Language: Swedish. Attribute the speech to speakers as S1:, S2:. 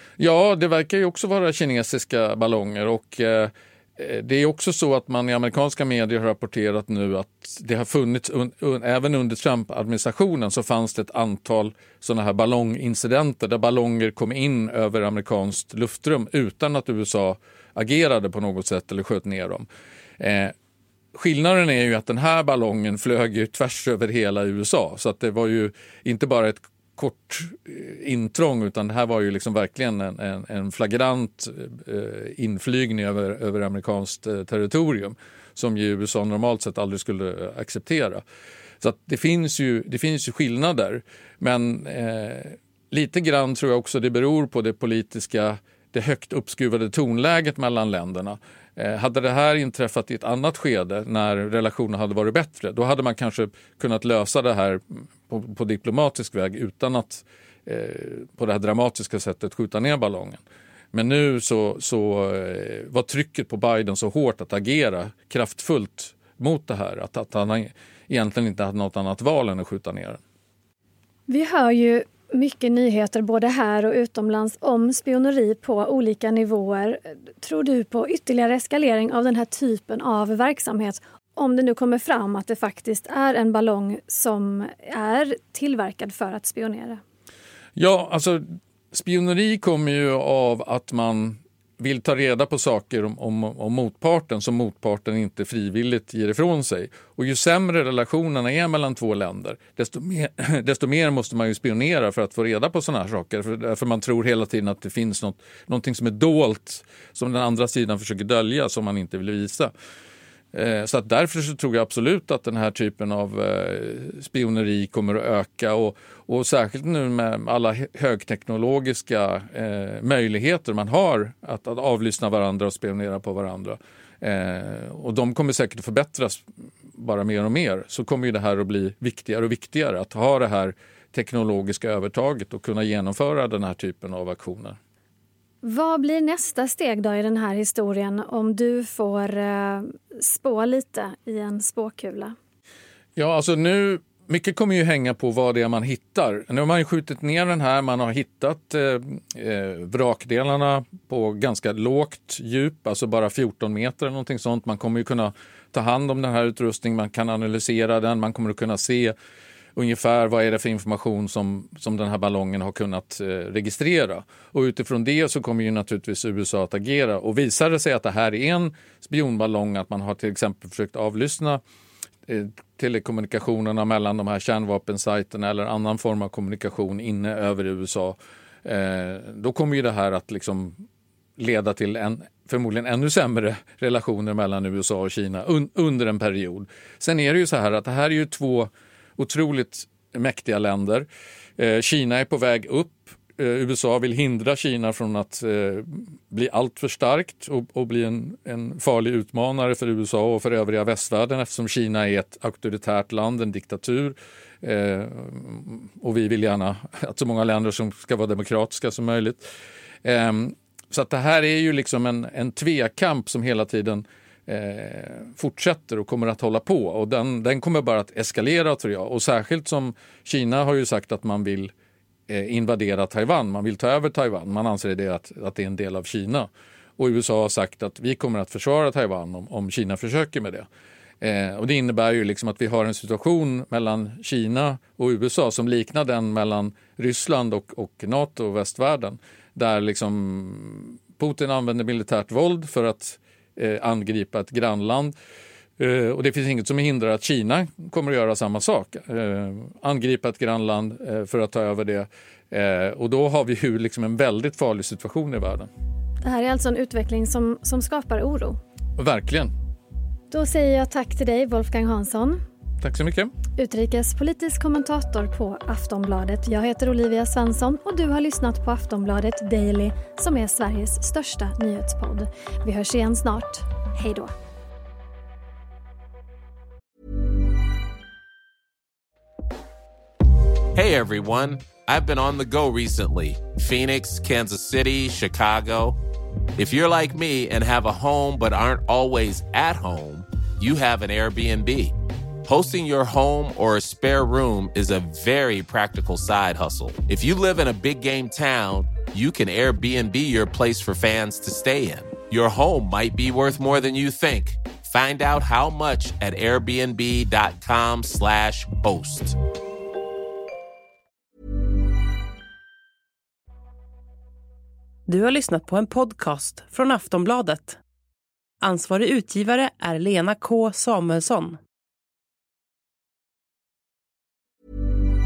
S1: Ja, det verkar ju också vara kinesiska ballonger och eh, Eh, det är också så att man i amerikanska medier har rapporterat nu att det har funnits, un, un, även under Trump-administrationen så fanns det ett antal sådana här ballongincidenter där ballonger kom in över amerikanskt luftrum utan att USA agerade på något sätt eller sköt ner dem. Eh, skillnaden är ju att den här ballongen flög ju tvärs över hela USA så att det var ju inte bara ett kort eh, intrång utan det här var ju liksom verkligen en, en, en flagrant eh, inflygning över, över amerikanskt eh, territorium som ju USA normalt sett aldrig skulle eh, acceptera. Så det, finns ju, det finns ju skillnader men eh, lite grann tror jag också det beror på det politiska det högt uppskruvade tonläget mellan länderna. Eh, hade det här inträffat i ett annat skede när relationen hade varit bättre, då hade man kanske kunnat lösa det här på, på diplomatisk väg utan att eh, på det här dramatiska sättet skjuta ner ballongen. Men nu så, så eh, var trycket på Biden så hårt att agera kraftfullt mot det här att, att han egentligen inte hade något annat val än att skjuta ner den.
S2: Vi hör ju mycket nyheter både här och utomlands om spioneri på olika nivåer. Tror du på ytterligare eskalering av den här typen av verksamhet om det nu kommer fram att det faktiskt är en ballong som är tillverkad för att spionera?
S1: Ja, alltså spioneri kommer ju av att man vill ta reda på saker om, om, om, motparten som motparten inte frivilligt ger ifrån sig. Och ju sämre relationerna är mellan två länder, desto mer, desto mer måste man ju spionera för att få reda på sådana här saker. För, för, man tror hela tiden att det finns något, någonting som är dolt, som den andra sidan försöker dölja, som man inte vill visa. Eh, så att därför så tror jag absolut att den här typen av eh, spioneri kommer att öka och, och särskilt nu med alla högteknologiska eh, möjligheter man har att, att avlyssna varandra och spionera på varandra. Eh, och de kommer säkert att förbättras bara mer och mer. Så kommer ju det här att bli viktigare och viktigare att ha det här teknologiska övertaget och kunna genomföra den här typen av aktioner.
S2: Vad blir nästa steg då i den här historien om du får eh, spå lite i en spåkula?
S1: Ja, alltså nu mycket kommer ju hänga på vad det är man hittar. Nu har man skjutit ner den här, man har hittat eh, eh, vrakdelarna på ganska lågt djup, alltså bara 14 meter eller någonting sånt. Man kommer ju kunna ta hand om den här utrustningen, man kan analysera den, man kommer att kunna se ungefär vad är det för information som, som den här ballongen har kunnat eh, registrera. Och utifrån det så kommer ju naturligtvis USA att agera. Och visar det sig att det här är en spionballong, att man har till exempel försökt avlyssna eh, telekommunikationerna mellan de här kärnvapensajterna eller annan form av kommunikation inne över USA, eh, då kommer ju det här att liksom leda till en förmodligen ännu sämre relationer mellan USA och Kina un under en period. Sen är det ju så här att det här är ju två otroligt mäktiga länder. Eh, Kina är på väg upp. Eh, USA vill hindra Kina från att eh, bli alltför starkt och, och bli en, en, farlig utmanare för USA och för övriga västvärlden eftersom Kina är ett auktoritärt land, en diktatur. Eh, och vi vill gärna att så många länder som ska vara demokratiska som möjligt. Ehm, så att det här är ju liksom en, en tvekamp som hela tiden eh, Eh, fortsätter och kommer att hålla på. Och den, den kommer bara att eskalera tror jag. Och särskilt som Kina har ju sagt att man vill eh, invadera Taiwan, man vill ta över Taiwan. Man anser det att, att det är en del av Kina. Och USA har sagt att vi kommer att försvara Taiwan om, om Kina försöker med det. Eh, och det innebär ju liksom att vi har en situation mellan Kina och USA som liknar den mellan Ryssland och, och Nato och västvärlden. Där liksom Putin använder militärt våld för att eh, angripa ett grannland. Eh, och det finns inget som hindrar att Kina kommer att göra samma sak. Eh, angripa ett grannland för att ta över det. Och då har vi ju liksom en väldigt farlig situation i världen.
S2: Det här är alltså en utveckling som, som skapar oro?
S1: Verkligen.
S2: Då säger jag tack till dig, Wolfgang Hansson.
S1: Tack så mycket.
S2: Utrikespolitisk kommentator på Aftonbladet. Jag heter Olivia Svensson och du har lyssnat på Aftonbladet Daily som är Sveriges största nyhetspodd. Vi hörs igen snart. Hej då.
S3: Hey everyone, I've been on the go recently. Phoenix, Kansas City, Chicago. If you're like me and have a home but aren't always at home, you have an Airbnb. Hosting your home or a spare room is a very practical side hustle. If you live in a big game town, you can Airbnb your place for fans to stay in. Your home might be worth more than you think. Find out how much at airbnb.com/slash host.
S4: Du har lyssnat på en podcast från Aftonbladet. Ansvarig utgivare är Lena K Samuelsson.